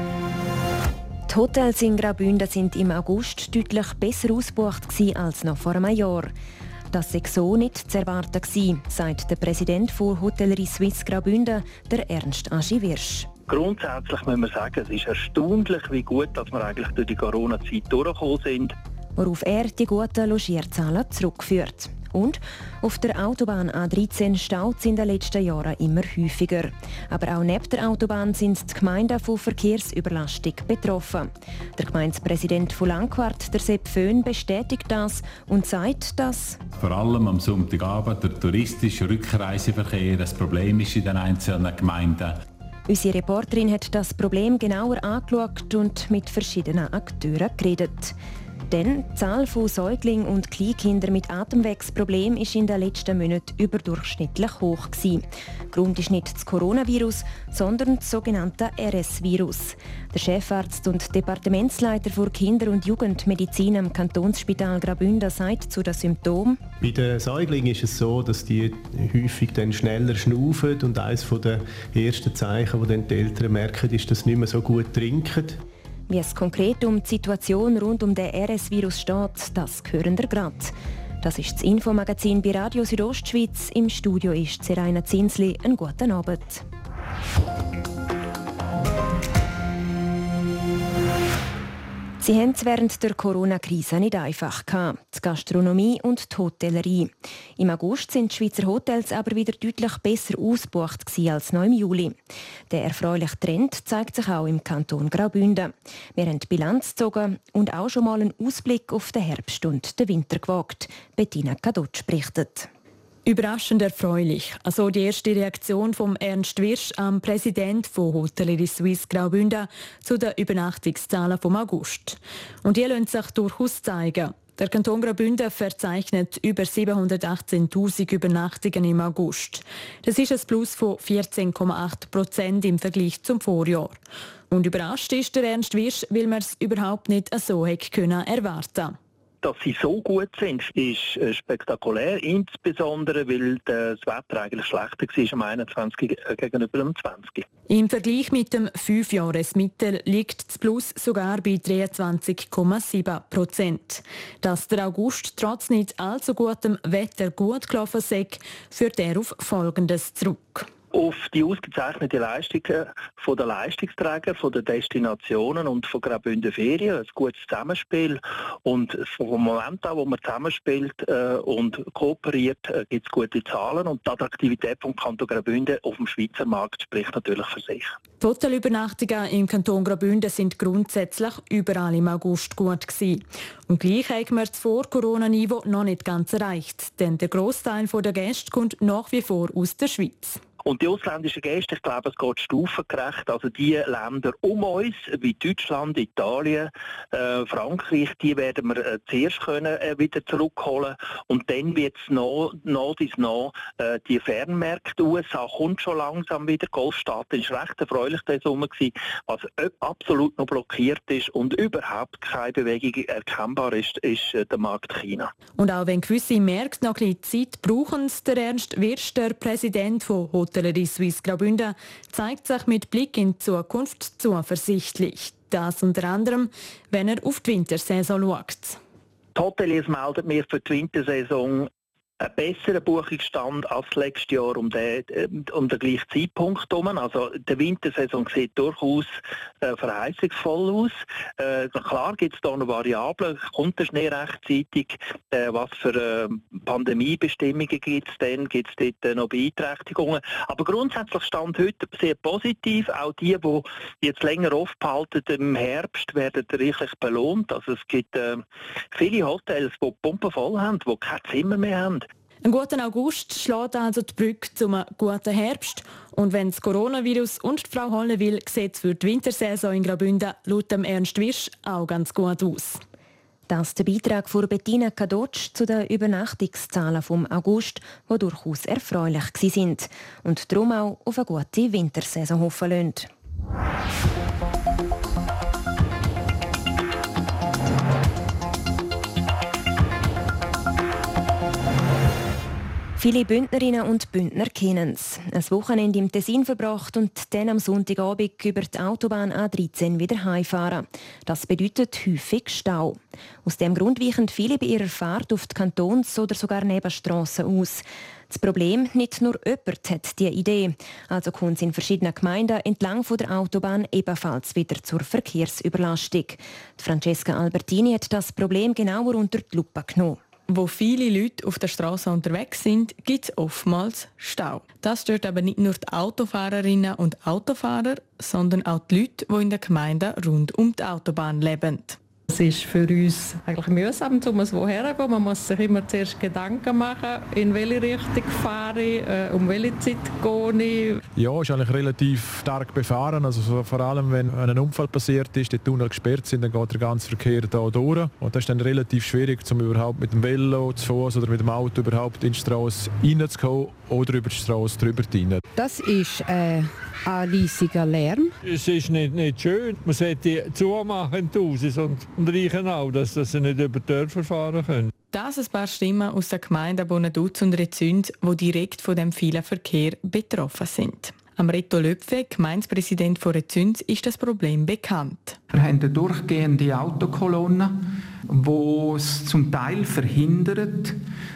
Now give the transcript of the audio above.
Die Hotels in Graubünden sind im August deutlich besser ausgebucht als noch vor einem Jahr. Das sei so nicht zu erwarten gewesen, sagt der Präsident von Hotellerie Suisse Graubünden, der Ernst Aschi Wirsch. Grundsätzlich muss man sagen, es ist erstaunlich, wie gut dass wir eigentlich durch die Corona-Zeit durchgekommen sind. Worauf er die guten Logierzahlen zurückführt. Und auf der Autobahn A13 staut es in den letzten Jahren immer häufiger. Aber auch neben der Autobahn sind die Gemeinden von Verkehrsüberlastung betroffen. Der Gemeindepräsident von Langquart, der Sepp Föhn, bestätigt das und sagt, dass vor allem am Sonntagabend der touristische Rückreiseverkehr ein Problem ist in den einzelnen Gemeinden. Unsere Reporterin hat das Problem genauer angeschaut und mit verschiedenen Akteuren geredet. Denn die Zahl von Säuglingen und Kleinkindern mit Atemwegsproblemen ist in den letzten Monaten überdurchschnittlich hoch. Gewesen. Grund ist nicht das Coronavirus, sondern das sogenannte RS-Virus. Der Chefarzt und Departementsleiter für Kinder- und Jugendmedizin am Kantonsspital Graubünden sagt zu den Symptomen. Bei den Säuglingen ist es so, dass die häufig dann schneller schnaufen und eines der ersten Zeichen, die dann die Eltern merken, ist, dass sie nicht mehr so gut trinken. Wie es konkret um die Situation rund um den RS-Virus steht, das hören wir gerade. Das ist das Infomagazin bei Radio Südostschweiz. Im Studio ist Seraina Zinsli. Einen guten Abend. Sie haben es während der Corona-Krise nicht einfach gehabt. Die Gastronomie und die Hotellerie. Im August sind die Schweizer Hotels aber wieder deutlich besser ausgebucht als noch im Juli. Der erfreuliche Trend zeigt sich auch im Kanton Graubünden. Wir haben die Bilanz gezogen und auch schon mal einen Ausblick auf den Herbst und den Winter gewagt. Bettina Kadotsch berichtet. Überraschend erfreulich. Also die erste Reaktion vom Ernst Wirsch am Präsident von Hotellerie Suisse Graubünden zu den Übernachtungszahlen vom August. Und die lassen sich durchaus zeigen. Der Kanton Graubünden verzeichnet über 718.000 Übernachtungen im August. Das ist ein Plus von 14,8 Prozent im Vergleich zum Vorjahr. Und überrascht ist der Ernst Wirsch, weil man es überhaupt nicht so hätte können erwarten dass sie so gut sind, ist äh, spektakulär, insbesondere weil das Wetter eigentlich schlechter war am 21. gegenüber dem 20. Im Vergleich mit dem Fünfjahresmittel liegt das Plus sogar bei 23,7 Prozent. Dass der August trotz nicht allzu gutem Wetter gut gelaufen ist, führt er auf Folgendes zurück auf die ausgezeichnete Leistung von der Leistungsträger, von den Destinationen und von Graubünden Ferien, ein gutes Zusammenspiel und vom Moment an, wo man zusammenspielt äh, und kooperiert, äh, gibt es gute Zahlen und die Attraktivität vom Kanton Graubünden auf dem Schweizer Markt spricht natürlich für sich. Die Hotelübernachtungen im Kanton Graubünden sind grundsätzlich überall im August gut gewesen. Und gleich haben wir das Vor-Corona-Niveau noch nicht ganz erreicht, denn der Großteil der Gäste kommt nach wie vor aus der Schweiz. Und die ausländischen Gäste, ich glaube, es geht stufengerecht. Also die Länder um uns, wie Deutschland, Italien, äh, Frankreich, die werden wir äh, zuerst können, äh, wieder zurückholen. Und dann wird es noch, dies noch äh, die Fernmärkte. USA kommt schon langsam wieder. Golfstaaten ist recht erfreulich der Sommer gewesen. Was absolut noch blockiert ist und überhaupt keine Bewegung erkennbar ist, ist äh, der Markt China. Und auch wenn gewisse Märkte noch ein bisschen Zeit brauchen, der Ernst Wirsch, der Präsident von Hotellerie Suisse Graubünden zeigt sich mit Blick in die Zukunft zuversichtlich. Das unter anderem, wenn er auf die Wintersaison schaut. Die Hoteliers melden mir für die Wintersaison einen besseren Buchungsstand als letztes Jahr um den, äh, um den gleichen Zeitpunkt herum. Also die Wintersaison sieht durchaus äh, verheißungsvoll aus. Äh, klar gibt es da noch Variablen, kommt der Schnee rechtzeitig, äh, was für äh, Pandemiebestimmungen gibt es denn, gibt es dort äh, noch Beeinträchtigungen. Aber grundsätzlich stand heute sehr positiv, auch die, die jetzt länger aufgehalten im Herbst, werden reichlich belohnt. Also es gibt viele Hotels, die Pumpen voll haben, die kein Zimmer mehr haben. Ein guter August schlägt also die Brücke zum guten Herbst. Und wenn das Coronavirus und die Frau Holle will, sieht es für die Wintersaison in Graubünden laut dem Ernst Wisch auch ganz gut aus. Das ist der Beitrag von Bettina Kadotsch zu den Übernachtungszahlen vom August, die durchaus erfreulich sind und darum auch auf eine gute Wintersaison hoffen lassen. Viele Bündnerinnen und Bündner kennen es. Ein Wochenende im Tessin verbracht und dann am Sonntagabend über die Autobahn A13 wieder heimfahren. Das bedeutet häufig Stau. Aus dem Grund weichen viele bei ihrer Fahrt auf die Kantons- oder sogar Nebenstrassen aus. Das Problem, nicht nur jemand hat diese Idee. Also kommt es in verschiedenen Gemeinden entlang von der Autobahn ebenfalls wieder zur Verkehrsüberlastung. Francesca Albertini hat das Problem genauer unter die Lupe genommen. Wo viele Leute auf der Straße unterwegs sind, gibt es oftmals Stau. Das stört aber nicht nur die Autofahrerinnen und Autofahrer, sondern auch die Leute, die in der Gemeinde rund um die Autobahn leben. Es ist für uns eigentlich mühsam, um es woher. Man muss sich immer zuerst Gedanken machen, in welche Richtung fahre ich, äh, um welche Zeit gehe ich. Ja, ist eigentlich relativ stark befahren. Also vor allem, wenn ein Unfall passiert ist, die Tunnel gesperrt sind, dann geht der ganze Verkehr da durch. Und das ist dann relativ schwierig, um überhaupt mit dem Velo, zu Fuß oder mit dem Auto überhaupt in die Straße reinzukommen oder über die Straße drüber rein. Das ist äh, ein riesiger Lärm. Es ist nicht, nicht schön. Man sollte zumachen die Hauses und, und reichen auch, dass, dass sie nicht über die Dörfer fahren können. Das ein paar Stimmen aus der Gemeinde Bonaduz und Rezünd, die direkt von dem vielen Verkehr betroffen sind. Am Reto Löpfe, Gemeindepräsident von Rezünd, ist das Problem bekannt. Wir haben eine durchgehende Autokolonne, die es zum Teil verhindert,